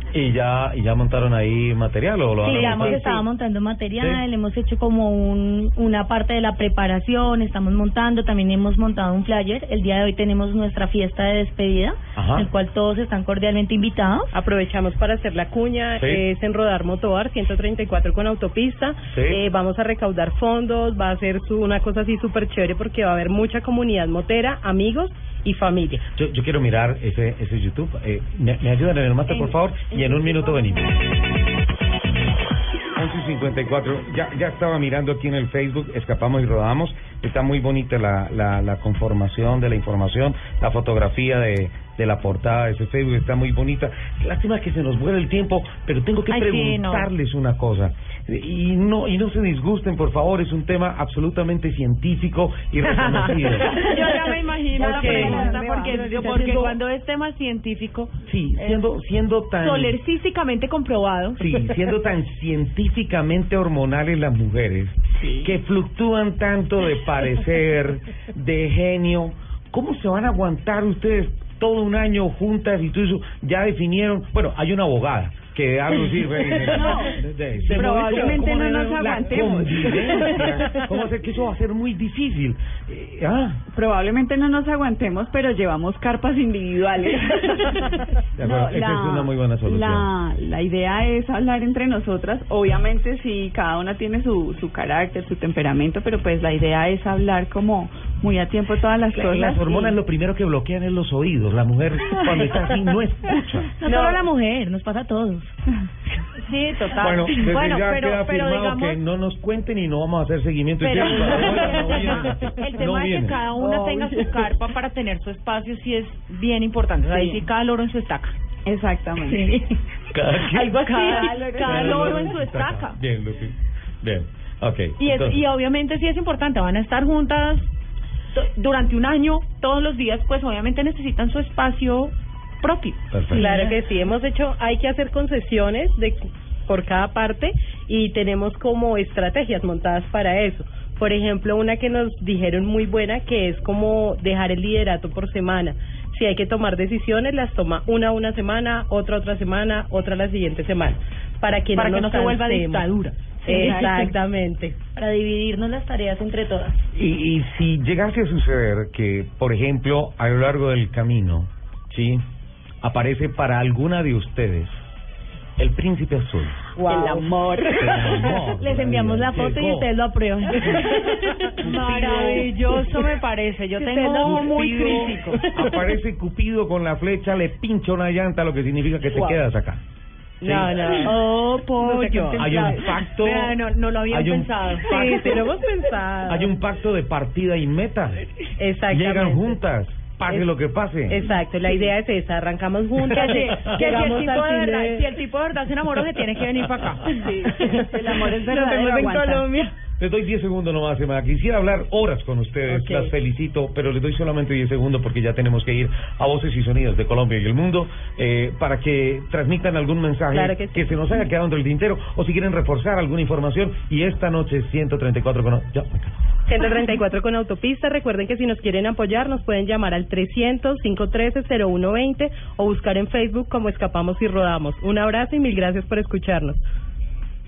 ¿Y ya, y ya montaron ahí material o lo van Sí, a digamos que montar? estaba montando material, Sí. hemos hecho como un, una parte de la preparación, estamos montando, también hemos montado un flyer. El día de hoy tenemos nuestra fiesta de despedida, Ajá. en el cual todos están cordialmente invitados. Aprovechamos para hacer la cuña, Sí. es en Rodar Motobar, 134 con autopista. Sí. Eh, vamos a recaudar fondos, va a ser su- una cosa así súper chévere porque va a haber mucha comunidad motera, amigos y familia. Yo, yo quiero mirar ese, ese YouTube. Eh, ¿me, me ayudan en el máster, por favor? Y en un minuto venimos. 11.54. Ya, ya estaba mirando aquí en el Facebook, escapamos y rodamos. Está muy bonita la, la, la conformación de la información, la fotografía de, de la portada de ese Facebook está muy bonita. Lástima que se nos vuelve el tiempo, pero tengo que Ay, sí, no. preguntarles una cosa. Y no, y no se disgusten, por favor, es un tema absolutamente científico y reconocido. Yo ya me imagino la Ok. pregunta, Me va, pero porque, está porque haciendo- cuando es tema científico, Sí, siendo, siendo tan... solercísticamente comprobado, Sí, siendo tan científicamente hormonales las mujeres, que fluctúan tanto de parecer, de genio, ¿cómo se van a aguantar ustedes todo un año juntas y tú y su- ya definieron? Bueno, hay una abogada que de algo sirve. De- de- se probablemente modifica. ¿Cómo no nos la aguantemos? convivencia? ¿Cómo hacer que eso va a ser muy difícil? Eh, ah. Probablemente no nos aguantemos, pero llevamos carpas individuales. De acuerdo, esa es una muy buena solución. La, la idea es hablar entre nosotras. Obviamente, sí, cada una tiene su, su carácter, su temperamento, pero pues la idea es hablar como muy a tiempo todas las La- cosas. Las hormonas y- lo primero que bloquean es los oídos. La mujer cuando está así no escucha. No, solo la mujer, nos pasa a todos. sí, total. Bueno, desde ya pero, pero queda firmado digamos, que no nos cuenten y no vamos a hacer seguimiento. y pero tiempo para- bueno, no el vienen, no tema de que vienen. cada una No, tenga oye. su carpa para tener su espacio sí es bien importante. O sea, ahí Sí. sí cada loro en su estaca. Exactamente. Cada quien- Algo así, Cada loro en- cada cada loro en su estaca. Bien, Lupi. Bien. Ok. Y, es- entonces, y obviamente sí es importante, van a estar juntas to- durante un año, todos los días, pues obviamente necesitan su espacio propio. perfecto. Claro que sí, hemos hecho, hay que hacer concesiones de por cada parte y tenemos como estrategias montadas para eso. Por ejemplo, una que nos dijeron muy buena que es como dejar el liderato por semana. Si hay que tomar decisiones, las toma una una semana, otra otra semana, otra la siguiente semana, para que Para no, que nos no se vuelva cansemos. dictadura. Exactamente. Para dividirnos las tareas entre todas. Y, y si llegase a suceder que, por ejemplo, a lo largo del camino, ¿sí? Aparece para alguna de ustedes el príncipe azul. El amor. El amor, Les enviamos la foto y Ah, llegó. ustedes lo aprueban. Maravilloso me parece, yo tengo un ojo muy Cupido, crítico. Aparece Cupido con la flecha, le pincha una llanta, lo que significa que te Wow. quedas acá. Sí. No, no. Oh, pollo. Hay un pacto. Vea, no, no lo había hay un pensado. pacto- Sí, sí, lo hemos pensado. Hay un pacto de partida y meta. Ah. Exactamente. Llegan juntas, pase Es- lo que pase. Exacto, la idea es esa, arrancamos juntas, Que, si- que si, el llegamos tipo al de fin de- verdad, si el tipo de verdad se enamoró, se tiene que venir para acá. Sí, el amor es Nos verdadero, vemos en aguanta. Colombia. Les doy 10 segundos nomás, Emma. Quisiera hablar horas con ustedes. Ok. Las felicito, pero les doy solamente 10 segundos porque ya tenemos que ir a Voces y Sonidos de Colombia y el mundo eh, para que transmitan algún mensaje Claro que sí. se nos haya quedado entre el tintero o si quieren reforzar alguna información. Y esta noche, 134 con... Ya, me callo. 134 con autopista. Recuerden que si nos quieren apoyar, nos pueden llamar al 300-513-0120 o buscar en Facebook como Escapamos y Rodamos. Un abrazo y mil gracias por escucharnos.